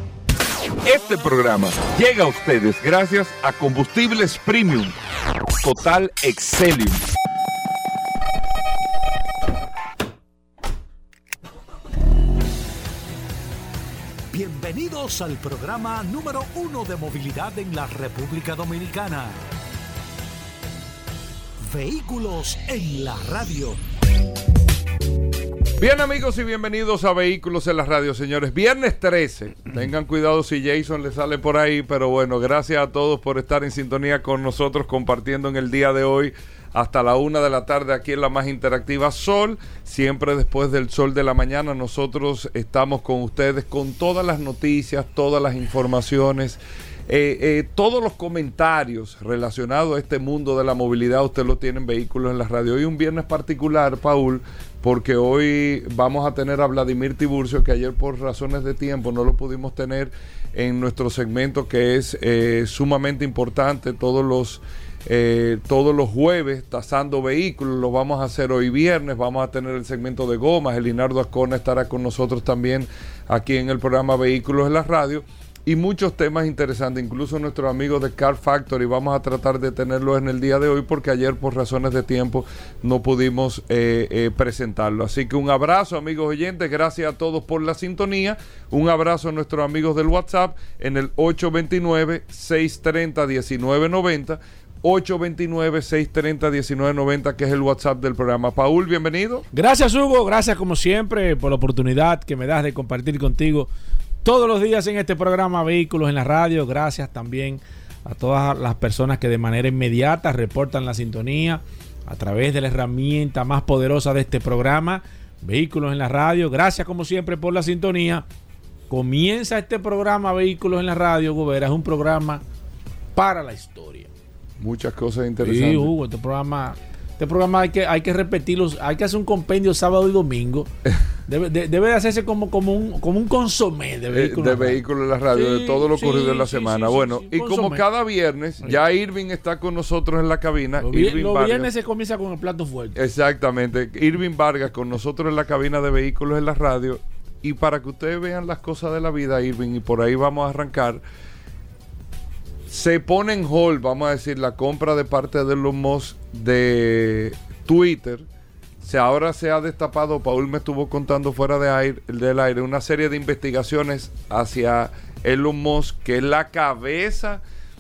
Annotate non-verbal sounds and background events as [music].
Este programa llega a ustedes gracias a Combustibles Premium Total Excelium. Bienvenidos al programa número uno de movilidad en la República Dominicana. Vehículos en la radio. Bien amigos y bienvenidos a Vehículos en la Radio, señores. Viernes 13. Tengan cuidado si Jason le sale por ahí, pero bueno, gracias a todos por estar en sintonía con nosotros compartiendo en el día de hoy hasta la una de la tarde aquí en la más interactiva Sol. Siempre después del sol de la mañana nosotros estamos con ustedes con todas las noticias, todas las informaciones. Eh, eh, todos los comentarios relacionados a este mundo de la movilidad, usted lo tiene en vehículos en la radio. Hoy un viernes particular, Paul, porque hoy vamos a tener a Vladimir Tiburcio, que ayer por razones de tiempo no lo pudimos tener en nuestro segmento que es eh, sumamente importante. Todos los todos los jueves tasando vehículos, lo vamos a hacer hoy viernes, vamos a tener el segmento de gomas, el Linardo Ascona estará con nosotros también aquí en el programa Vehículos en la Radio y muchos temas interesantes, incluso nuestros amigos de Car Factory. Vamos a tratar de tenerlos en el día de hoy porque ayer por razones de tiempo no pudimos eh, eh, presentarlo. Así que un abrazo amigos oyentes, gracias a todos por la sintonía. Un abrazo a nuestros amigos del WhatsApp en el 829-630-1990. 829-630-1990, que es el WhatsApp del programa. Paul, bienvenido. Gracias, Hugo. Gracias, como siempre, por la oportunidad que me das de compartir contigo todos los días en este programa Vehículos en la Radio. Gracias también a todas las personas que de manera inmediata reportan la sintonía a través de la herramienta más poderosa de este programa, Vehículos en la Radio. Gracias como siempre por la sintonía. Comienza este programa Vehículos en la Radio, Gobera. Es un programa para la historia. Muchas cosas interesantes. Sí, Hugo, este programa este programa hay que, hay que repetirlo, hay que hacer un compendio sábado y domingo. [laughs] Debe, de, hacerse como, como, un, como un consomé de vehículos. De, vehículos en la radio, de todo lo ocurrido en la semana. bueno, y como cada viernes, ya Irving está con nosotros en la cabina. Los, viernes se comienza con el plato fuerte. Exactamente. Irving Vargas con nosotros en la cabina de vehículos en la radio. Y para que ustedes vean las cosas de la vida, Irving, y por ahí vamos a arrancar se pone en hold, vamos a decir, la compra de parte de los Musk de Twitter. Se, ahora se ha destapado, Paul me estuvo contando fuera de aire, del aire, una serie de investigaciones hacia Elon Musk, que es la cabeza